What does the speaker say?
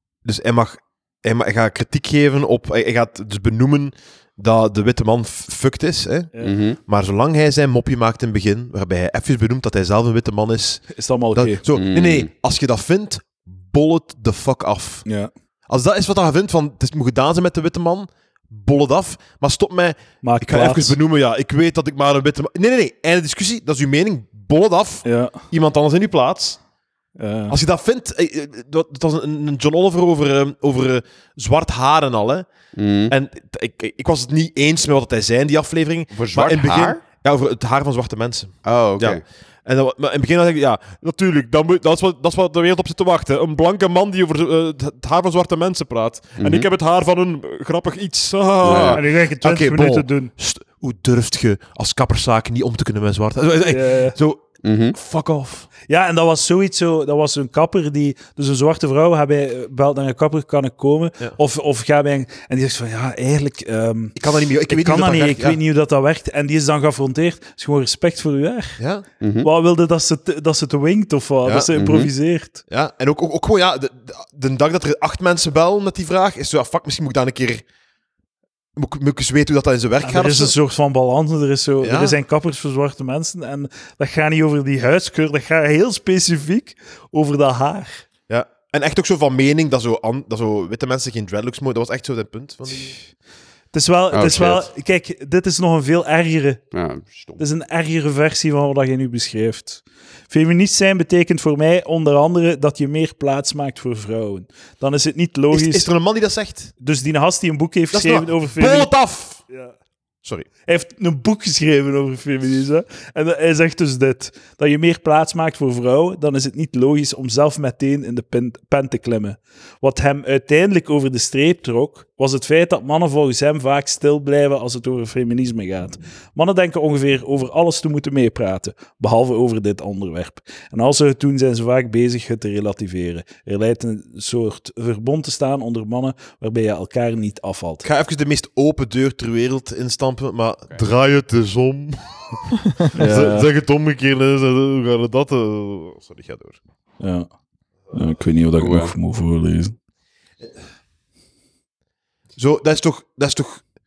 dus hij mag, hij ma- hij gaat kritiek geven op, hij, hij gaat dus benoemen dat de witte man f- fucked is. Hè? Mhm. Maar zolang hij zijn mopje maakt in het begin, waarbij hij even benoemt dat hij zelf een witte man is. Is dat allemaal oké? Dat, zo, nee, Mm. nee, als je dat vindt, bol het de fuck af. Ja. Als dat is wat hij vindt, van het is, moet gedaan zijn met de witte man, bol het af. Maar stop mij, Maak ik ga plaats. even benoemen, ja, ik weet dat ik maar een witte man... Nee, nee, nee, einde discussie, dat is uw mening, bol het af. Ja. Iemand anders in uw plaats. ja. Als je dat vindt, eh, eh, dat het was een een John Oliver over, eh, over eh, zwart haar en al. Hè. Mhm. En t- ik, ik ik was het niet eens met wat hij zei in die aflevering. Voor zwart maar in het begin, haar? Ja, over het haar van zwarte mensen. Oh, oké. Ja. En dan, maar in het begin dacht ik, ja, natuurlijk, dat, moet, dat, is wat, dat is wat de wereld op zit te wachten. Een blanke man die over eh, het- het haar van zwarte mensen praat. En Mhm. ik heb het haar van een eh, grappig iets. Ah. Ja. En nu ga ik het 20 Oké, minuten bol. doen. St- hoe durft je als kapperszaak niet om te kunnen met zwart? Zo, eh, Ja, ja. Zo, Mhm. Fuck off. Ja, en dat was zoiets zo. Dat was een kapper die. Dus een zwarte vrouw gaat bij, eh, belt naar een kapper, kan ik komen? Ja. Of, of ga bij een. En die zegt van ja, eigenlijk. ehm, Ik kan dat niet meer. Ik, ik weet kan niet dat hoe niet, dat ik werkt. weet niet hoe dat, dat werkt. En die is dan geaffronteerd. Dus gewoon respect voor u haar. Ja. Ja? Mhm. Wat wilde dat ze, te- dat ze te winkt of wat? Ja, Dat ze mhm. improviseert. Ja, en ook, ook, ook gewoon, ja, de, de, de dag dat er acht mensen bellen met die vraag, is zo, ah, fuck, misschien moet ik daar een keer... Moet, ik- moet ik eens weten hoe dat dan in zijn werk gaat? Ah, er of is zo. een soort van balans. Er, is zo, Ja. er zijn kappers voor zwarte mensen. En dat gaat niet over die huidskleur. Dat gaat heel specifiek over dat haar. Ja. En echt ook zo van mening dat zo, an- dat zo witte mensen geen dreadlocks mogen. Dat was echt zo dat punt. Van die... Het is wel... Oh, het is shit. wel kijk, dit is nog een veel ergere... Ja, stom. Dit is een ergere versie van wat je nu beschrijft. Feminist zijn betekent voor mij onder andere dat je meer plaats maakt voor vrouwen. Dan is het niet is, logisch. is er een man die dat zegt? Dus die gast die een boek heeft Dat is geschreven nog- over feminisme. Poot af! Ja. Sorry. Hij heeft een boek geschreven over feminisme. En dat- hij zegt dus dit. Dat je meer plaats maakt voor vrouwen, dan is het niet logisch om zelf meteen in de pen, pen te klimmen. Wat hem uiteindelijk over de streep trok, was het feit dat mannen volgens hem vaak stil blijven als het over feminisme gaat. Mannen denken ongeveer over alles te moeten meepraten, behalve over dit onderwerp. En als ze het doen, zijn ze vaak bezig het te relativeren. Er lijkt een soort verbond te staan onder mannen waarbij je elkaar niet afvalt. Ik ga even de meest open deur ter wereld instampen, maar draai het eens om. Z- Zeg het omgekeerd eens en hoe gaat het dat? eh, Sorry, ga door. Ja. ik weet niet of dat ik Oeh, nog moet voorlezen. Zo, dat is toch, dat is toch